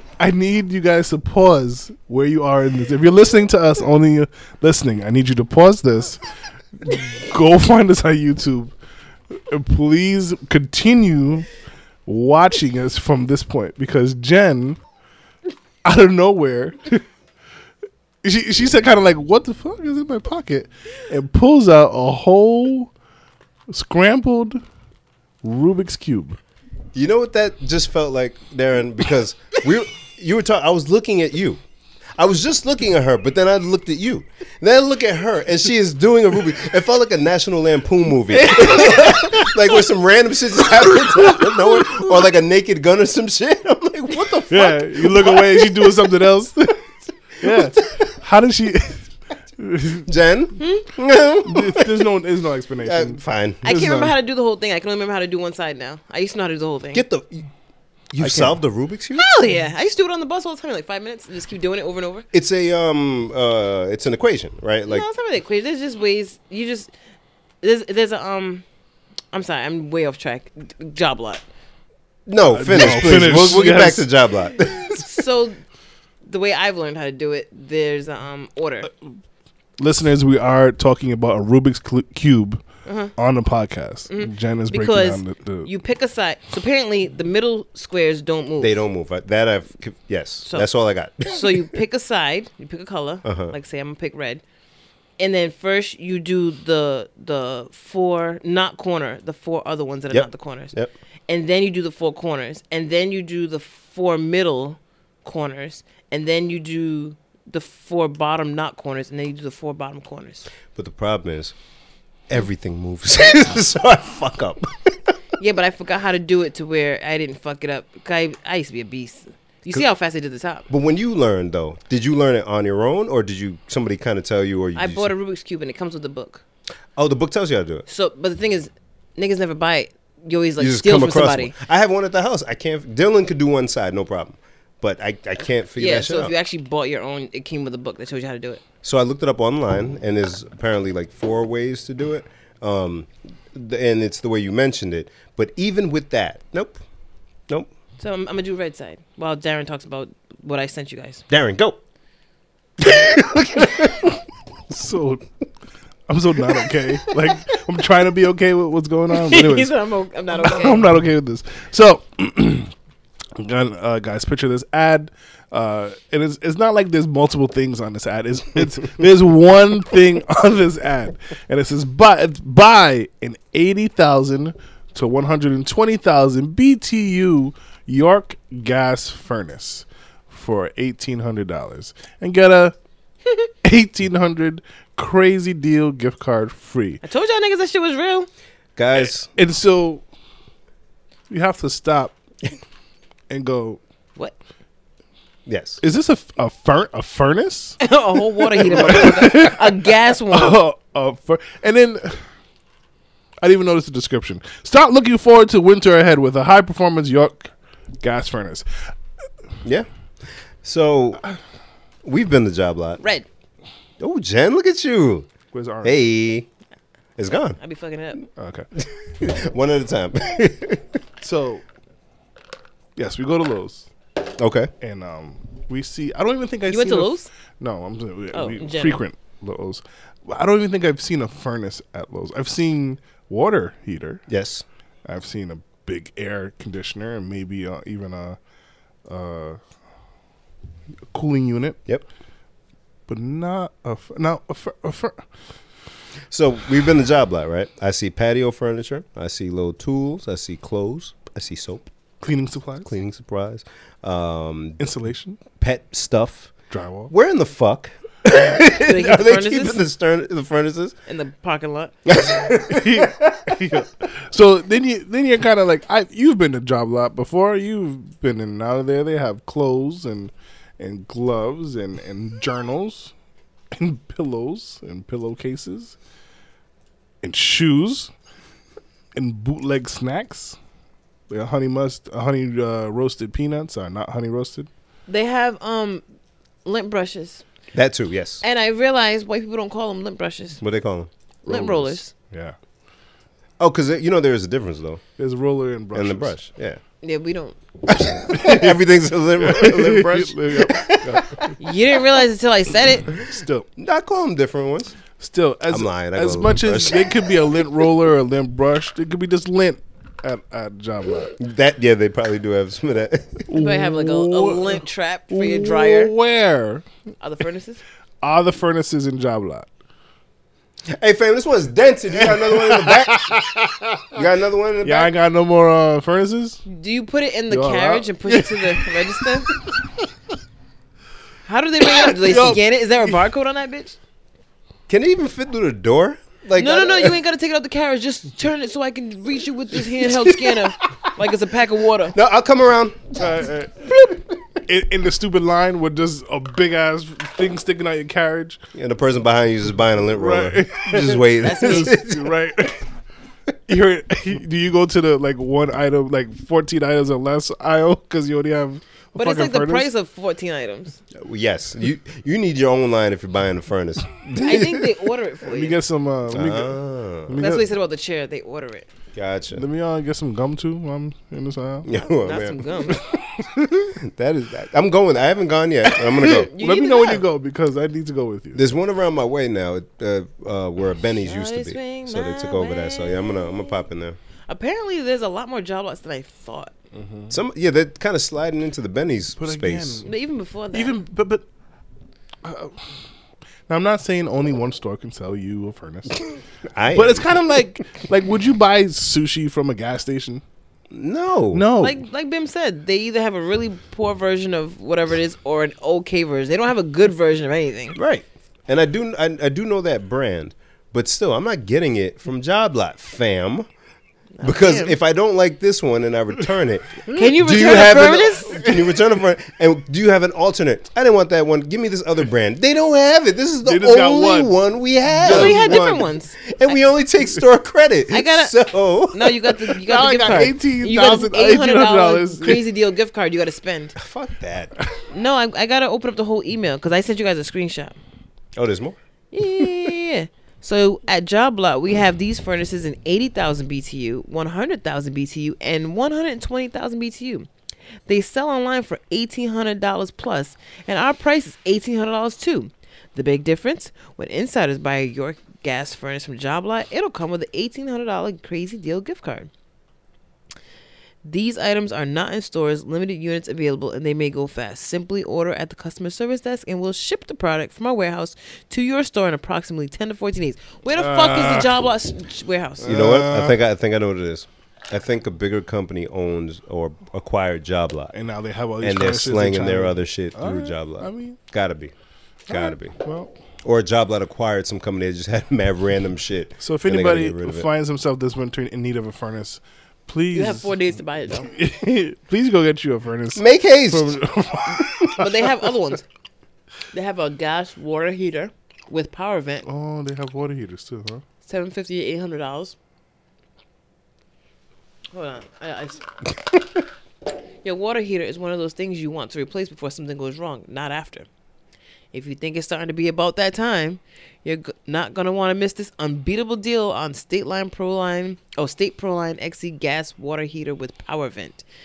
I need you guys to pause where you are in this. If you're listening to us, only listening, I need you to pause this. Go find us on YouTube. And please continue watching us from this point because Jen, out of nowhere, she she said kind of like, "What the fuck is in my pocket?" and pulls out a whole scrambled Rubik's cube. you know what that just felt like, Darren? Because we, you were talking. I was looking at you. I was just looking at her, but then I looked at you. Then I look at her, and she is doing a Ruby. It felt like a National Lampoon movie, like where some random shit just happens nowhere, or like a Naked Gun or some shit. I'm like, what the fuck? Yeah, you look away, she's doing something else. yeah, how did she? Jen? there's no, there's no Uh, explanation. fine. I This can't is remember not- how to do the whole thing. I can only remember how to do one side now. I used to know how to do the whole thing. Get the. You solved the Rubik's cube. Hell yeah! I used to do it on the bus all the time, like five minutes, and just keep doing it over and over. It's a um uh it's an equation, right? Like no, it's not really equation. There's just ways you just there's there's a um. I'm sorry, I'm way off track. Job lot. no, finish, no, please. finish, We'll, we'll get back to job lot. So the way I've learned how to do it, there's a um order. Listeners, we are talking about a Rubik's cl- cube on the podcast. Jen is breaking Uh-huh. Mm-hmm. because down the, the you pick a side. So apparently the middle squares don't move. they don't move. I- That I've yes. So- that's all I got. so you pick a side, you pick a color. Uh-huh. Like say I'm gonna pick red, and then first you do the the four not corner, the four other ones that are Yep. not the corners, Yep. and then you do the four corners, and then you do the four middle corners, and then you do the four bottom not corners, and then you do the four bottom corners. But the problem is, everything moves, so I fuck up. Yeah, but I forgot how to do it to where I didn't fuck it up. I, I used to be a beast. You see how fast I did the top? But when you learned though, did you learn it on your own, or did you somebody kind of tell you, or you? I bought a Rubik's cube and it comes with a book. Oh, the book tells you how to do it. So, but the thing is, niggas never buy it. You always like you steal come from across somebody. one. I have one at the house. I can't. Dylan could do one side, no problem. But I, I can't figure Yeah, that shit so out. if you actually bought your own, it came with a book that shows you how to do it. So I looked it up online, and there's apparently like four ways to do it. Um, and it's the way you mentioned it. But even with that, nope, nope. So I'm, I'm gonna do red side while Darren talks about what I sent you guys. Darren, go. so. I'm so not okay. like I'm trying to be okay with what's going on. But he anyways, said I'm, o- I'm not okay. I'm not okay with this. So, gun- uh, guys, picture this ad. Uh, and it's, it's not like there's multiple things on this ad. It's, it's there's one thing on this ad, and it says buy it's buy an eighty thousand to one hundred and twenty thousand BTU York gas furnace for eighteen hundred dollars, and get a eighteen hundred crazy deal gift card free. I told y'all niggas that shit was real. Guys, And so you have to stop and go. What? yes. Is this a a, fur- a furnace? a whole water heater, motherfucker. a gas one. a, a fur- and then I didn't even notice the description. Start looking forward to winter ahead with a high performance York gas furnace. Yeah. So we've been the job lot. Red. Oh, Jen, look at you. Where's orange? Hey, it's gone. I be fucking it up. Okay. One at a time. So yes, we go to Lowe's okay. and um we see. I don't even think I. You went to Lowe's? No, I'm saying we, Oh, we in general. frequent Lowe's. I don't even think I've seen a furnace at Lowe's. I've seen water heater. Yes. I've seen a big air conditioner and maybe uh, even a, uh cooling unit, Yep. but not a fu- now a, fu- a fu- So we've been the job lot, right? I see patio furniture. I see little tools. I see clothes. I see soap. Cleaning supplies, cleaning supplies, um, insulation, pet stuff. drywall. Where in the fuck they keep are the they furnaces keeping the stern the furnaces? in the parking lot. Yeah. So then you then you're kind of like I you've been to job lot before. You've been in and out of there. They have clothes and and gloves and and journals and pillows and pillowcases and shoes and bootleg snacks. The honey must honey uh, roasted peanuts are not honey roasted. They have um lint brushes, That too, yes. and I realize white people don't call them lint brushes. What they call them? Lint rollers. Yeah, Oh, because you know there is a difference though, there's a roller and brush. in the brush. Yeah, Yeah, we don't. everything's a lint, a lint brush. You didn't realize until I said it. Still, I call them different ones. Still, as, I'm lying. I as much as it could be a lint roller or a lint brush, it could be just lint at at job lot. That yeah, they probably do have some of that. You might have like a, a lint trap for your dryer. Where are the furnaces. are the furnaces in job lot? hey, fam, this one's dented. You got another one in the back. You got another one in the Yeah, I back. got no more uh, furnaces. Do you put it in the You all carriage out? and push it to the register? How do they bring it up? Do they Yo. scan it? Is there a barcode on that bitch? Can it even fit through the door? Like No, no, no. You ain't gotta take it out the carriage. Just turn it so I can reach you with this handheld scanner, like it's a pack of water. No, I'll come around. Uh, uh, in, in the stupid line with just a big ass thing sticking out your carriage. And the person behind you is just buying a lint roller. Right. Just wait. That's me. right. You're, do you go to the like one item, like fourteen items or less aisle because you only have? A But it's fucking like the furnace? price of 14 items. yes, you you need your own line if you're buying a furnace. I think they order it for Let me you. get some. Uh, let me get, Ah, let me That's what they said about the chair. They order it. gotcha. let me uh, get some gum too. While I'm in this aisle. Yeah, well, Not man, some gum. That is. That. I'm going. I haven't gone yet. I'm gonna go. Let me know when you go because I need to go with you. There's one around my way now, uh, uh, where a Benny's used to be. So they took my over that. So yeah, I'm gonna I'm gonna pop in there. Apparently, there's a lot more job lots than I thought. Some yeah, they're kind of sliding into the Benny's But space. again, But even before that, Even but but. Uh, now I'm not saying only one store can sell you a furnace, I but it's kind of like like would you buy sushi from a gas station? no No, like like Bim said, they either have a really poor version of whatever it is or an okay version. They don't have a good version of anything. right. And I do I, I do know that brand, but still I'm not getting it from Job Lot, fam. Oh, because fam. if I don't like this one and I return it, Can you do return you a have an, can you return a furnace? And do you have an alternate? I didn't want that one. Give me this other brand. They don't have it. This is the only one. one. we have. No, we had one. different ones. and we only take store credit. I gotta- so No, you got the you got I the gift got card. 18,000 you got an eight hundred dollars crazy deal gift card. You got to spend. fuck that. No, I, I got to open up the whole email because I sent you guys a screenshot. Oh, there's more. Yeah. So at Job Lot, we have these furnaces in 80,000 BTU, 100,000 BTU, and 120,000 BTU. They sell online for $1,800 plus, and our price is $1,800 too. The big difference when insiders buy a York gas furnace from Job Lot, it'll come with an $1,800 crazy deal gift card. These items are not in stores, limited units available, and they may go fast. Simply order at the customer service desk and we'll ship the product from our warehouse to your store in approximately 10 to 14 days. Where the fuck is the ah. job lot s- warehouse? You know what? I uh. think I, I think I know what it is. I think a bigger company owns or acquired Job Lot, and now they have all these and they're furnaces in slanging their other shit through Alright, Job Lot. I mean, Gotta be, gotta be. well. Or a Job Lot acquired some company that just had mad random shit. So if and they gotta anybody get it. finds himself this winter in need of a furnace, please You have four days to buy it though. please go get you a furnace. make haste. But they have other ones. They have a gas water heater with power vent, oh, they have water heaters too, huh? Seven fifty, eight hundred dollars. Hold on. I, I s- Your water heater is one of those things you want to replace before something goes wrong, not after. If you think it's starting to be about that time, you're not going to want to miss this unbeatable deal on State Line Proline, oh, State Proline XE gas water heater with power vent.